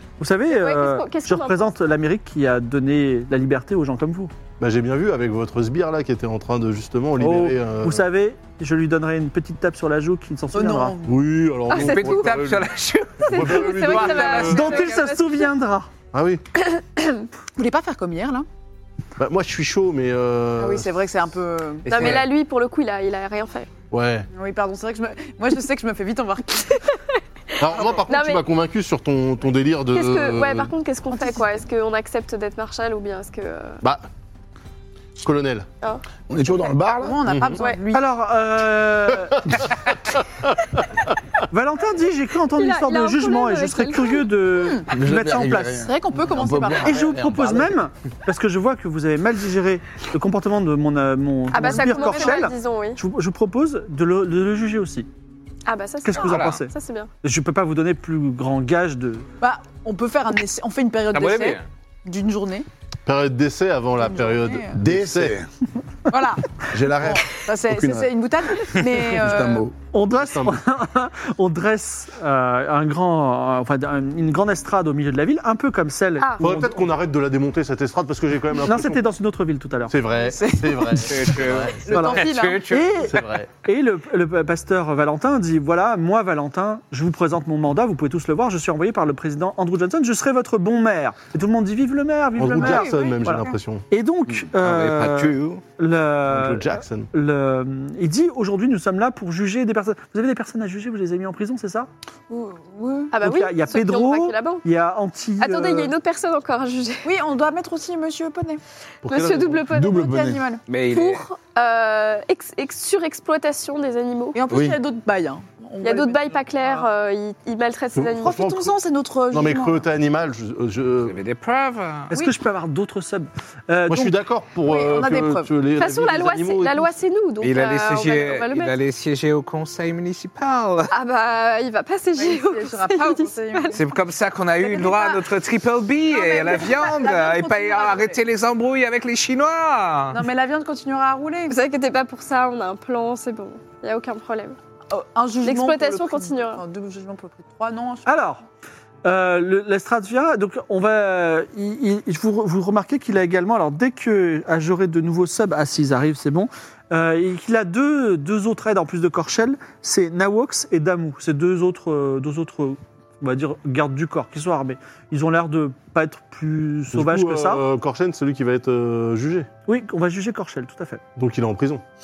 Vous savez, Ouais, euh, qu'est-ce qu'on- qu'est-ce je qu'on en représente l'Amérique qui a donné la liberté aux gens comme vous. Bah, j'ai bien vu avec votre sbire là qui était en train de Oh, justement libérer. euh, Vous savez, je lui donnerai une petite tape sur la joue qui ne s'en Oh souviendra. non. Oui, alors. Ah, bon, c'est on Petite tout. préfère tape lui- sur la cheveux. on préfère lui C'est vrai que ça donner, va- euh, ça va- Dantil, ça se souviendra. Ah oui. Vous voulez pas faire comme hier, là Bah, moi, je suis chaud, mais. euh, Ah oui, c'est vrai que c'est un peu. euh, Non, mais là, lui, pour le coup, il a, il a rien fait. Ouais. Oui, pardon, c'est vrai que je me... moi, je sais que je me fais vite embarquer. Alors, moi, par Non, contre, tu mais- m'as convaincu sur ton, ton délire Euh, de. Qu'est-ce que, ouais, bah. par contre, qu'est-ce qu'on fait, anticiper. quoi Est-ce qu'on accepte d'être Marshall ou bien est-ce que... euh, Bah. Colonel. Oh. On est toujours dans le bar, là Vraiment, on n'a pas Mhm. besoin de lui. Alors, euh... Valentin dit, j'ai cru entendre Il une a- histoire il a de un jugement et problème je avec Hmm. serais quelqu'un. curieux de Mais je mettre ça en vais place. arriver. C'est vrai qu'on peut commencer peut par bien. là. Et je vous Ouais, propose on parle. même, parce que je vois que vous avez mal digéré le comportement de mon, euh, mon, Ah bah mon ça sbire convenait dans Corchel, la- disons, oui. je vous, je vous propose de le, de le juger aussi. Ah bah ça, c'est Qu'est-ce que vous en Voilà. pensez Ça, c'est bien. Je ne peux pas vous donner plus grand gage de... Bah, on peut faire un essai. On fait une période À mon avis. d'essai d'une journée. Période d'essai avant la Bonne période. journée, euh. D'essai. Décès. Voilà. J'ai la Bon, rêve. ça, c'est Aucune c'est- rêve. c'est une boutade. Mais. Juste un euh, mot. On dresse, Putain, on dresse euh, un grand, euh, enfin, un- une grande estrade au milieu de la ville, un peu comme celle. Ah. où Faudrait on- peut-être qu'on arrête de la démonter cette estrade parce que j'ai quand même Non, l'impression. c'était dans une autre ville tout à l'heure. C'est vrai, C'est- c'est vrai, c'est Le Voilà. temps file, hein. Et, vrai. et le, le pasteur Valentin dit voilà, moi Valentin, je vous présente mon mandat, vous pouvez tous le voir, je suis envoyé par le président Andrew Johnson, je serai votre bon maire. Et tout le monde dit vive le maire, vive le Andrew maire. Jackson oui, même, j'ai voilà. l'impression. Et donc, euh, Ah, mais pas tu. le, Euh, Andrew Jackson. le, il dit aujourd'hui nous sommes là pour juger des personnes. Vous avez des personnes à juger, vous les avez mis en prison, c'est ça Ouh, ouh. Ah bah Donc, oui, il y a- il y a ceux qui Pedro. ont braqué là-bas. Il y a Anti. Attendez, il y a euh, une autre personne encore à juger. Oui, on doit mettre aussi Monsieur Poney. Pour quelle Monsieur raison Double Poney. Double Petit bonnet. animal. Mais il est. Pour euh, ex- ex- surexploitation des animaux. Et en plus, Oui. il y a d'autres bails. hein. On Il y va a les d'autres mettre- bails pas clairs, euh, ils, ils maltraitent ces Bon, animaux. franchement, Profitons-en, c'est notre. Non mais jugement. cruauté animale, je, Vous je- avez des preuves Est-ce Oui. que je peux avoir d'autres subs Euh, moi je donc, suis d'accord pour Oui, euh, on a des que- preuves. que les- De toute façon, vie la des loi, animaux c'est, et la tout. loi, c'est nous. Donc, il, euh, allait on va- siéger, on va le il mettre. allait siéger au conseil municipal. Ah bah, il va pas Ouais, sécher il sera pas au conseil municipal. C'est comme ça qu'on a eu Vous droit à avez notre triple B mais et à la vous- viande. la viande Et continue pas à arrêter les embrouilles avec les Chinois. Non, mais la viande continuera à rouler. Vous inquiétez pas pour ça, on a un plan, c'est bon. Il n'y a aucun problème. Oh, Un jugement. L'exploitation pour le prix de- continuera. enfin, deux jugements pour le prix de trois, non. je- Alors, euh, le- l'estrade vient, donc on va. euh, il- il- vous, vous remarquez qu'il a également, alors dès que ah, j'aurai de nouveaux subs, ah s'ils arrivent, c'est bon, euh, et qu'il a deux, deux autres aides en plus de Korchel, c'est Nawox et Damu. C'est deux autres, euh, deux autres, on va dire, gardes du corps qui sont armés. Ils ont l'air de pas être plus Du sauvages coup, que ça. euh, Korchen, c'est celui qui va être euh, jugé. Oui, on va juger Korchel, tout à fait. Donc il est en prison.